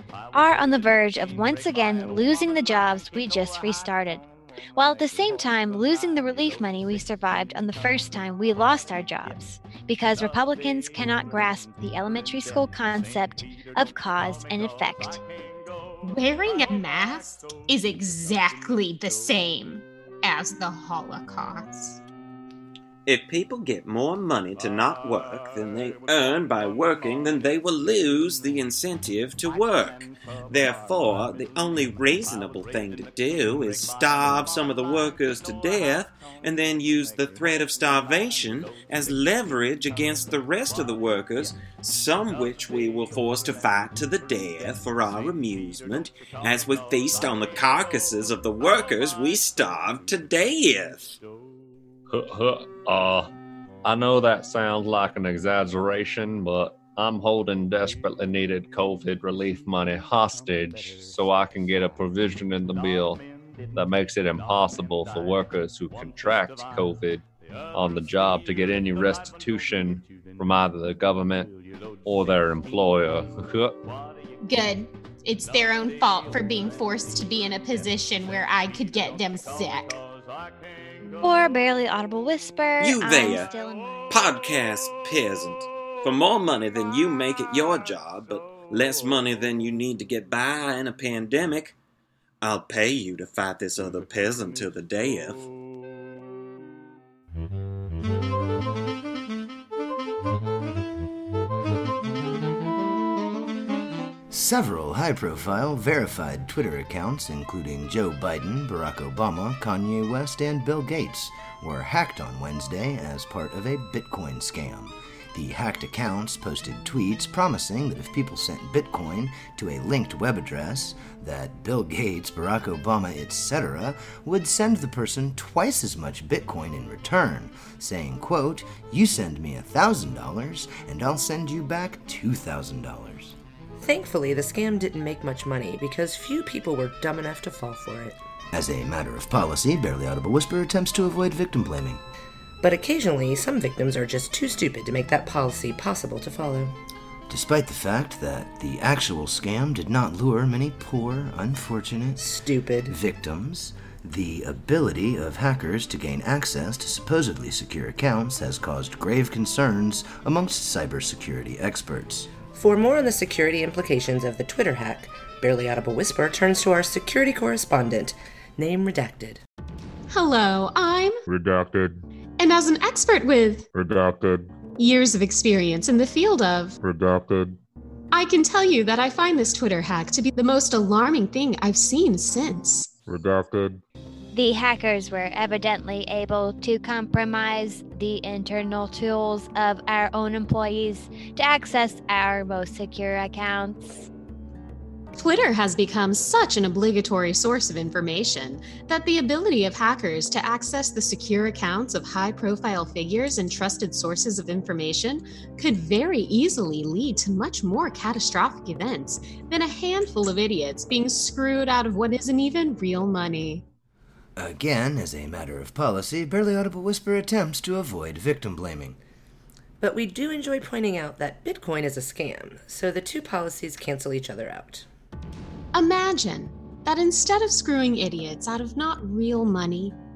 are on the verge of once again losing the jobs we just restarted, while at the same time losing the relief money we survived on the first time we lost our jobs, because Republicans cannot grasp the elementary school concept of cause and effect. Wearing a mask is exactly the same as the Holocaust. If people get more money to not work than they earn by working, then they will lose the incentive to work. Therefore, the only reasonable thing to do is starve some of the workers to death and then use the threat of starvation as leverage against the rest of the workers, some which we will force to fight to the death for our amusement, as we feast on the carcasses of the workers we starved to death. Uh, I know that sounds like an exaggeration, but I'm holding desperately needed COVID relief money hostage so I can get a provision in the bill that makes it impossible for workers who contract COVID on the job to get any restitution from either the government or their employer. Good. It's their own fault for being forced to be in a position where I could get them sick. Or barely audible whisper. You there, still in my- podcast peasant. For more money than you make at your job, but less money than you need to get by in a pandemic, I'll pay you to fight this other peasant to the death. Several high profile verified Twitter accounts, including Joe Biden, Barack Obama, Kanye West, and Bill Gates, were hacked on Wednesday as part of a Bitcoin scam. The hacked accounts posted tweets promising that if people sent Bitcoin to a linked web address, that Bill Gates, Barack Obama, etc., would send the person twice as much Bitcoin in return, saying, quote, You send me $1,000 and I'll send you back $2,000. Thankfully, the scam didn't make much money because few people were dumb enough to fall for it. As a matter of policy, Barely Audible Whisper attempts to avoid victim blaming. But occasionally, some victims are just too stupid to make that policy possible to follow. Despite the fact that the actual scam did not lure many poor, unfortunate, stupid victims, the ability of hackers to gain access to supposedly secure accounts has caused grave concerns amongst cybersecurity experts. For more on the security implications of the Twitter hack, Barely Audible Whisper turns to our security correspondent, name redacted. Hello, I'm. Redacted. And as an expert with Redacted. years of experience in the field of, Redacted. I can tell you that I find this Twitter hack to be the most alarming thing I've seen since. Redacted. The hackers were evidently able to compromise the internal tools of our own employees to access our most secure accounts. Twitter has become such an obligatory source of information that the ability of hackers to access the secure accounts of high profile figures and trusted sources of information could very easily lead to much more catastrophic events than a handful of idiots being screwed out of what isn't even real money. Again, as a matter of policy, Barely Audible Whisper attempts to avoid victim blaming. But we do enjoy pointing out that Bitcoin is a scam, so the two policies cancel each other out. Imagine that instead of screwing idiots out of not real money,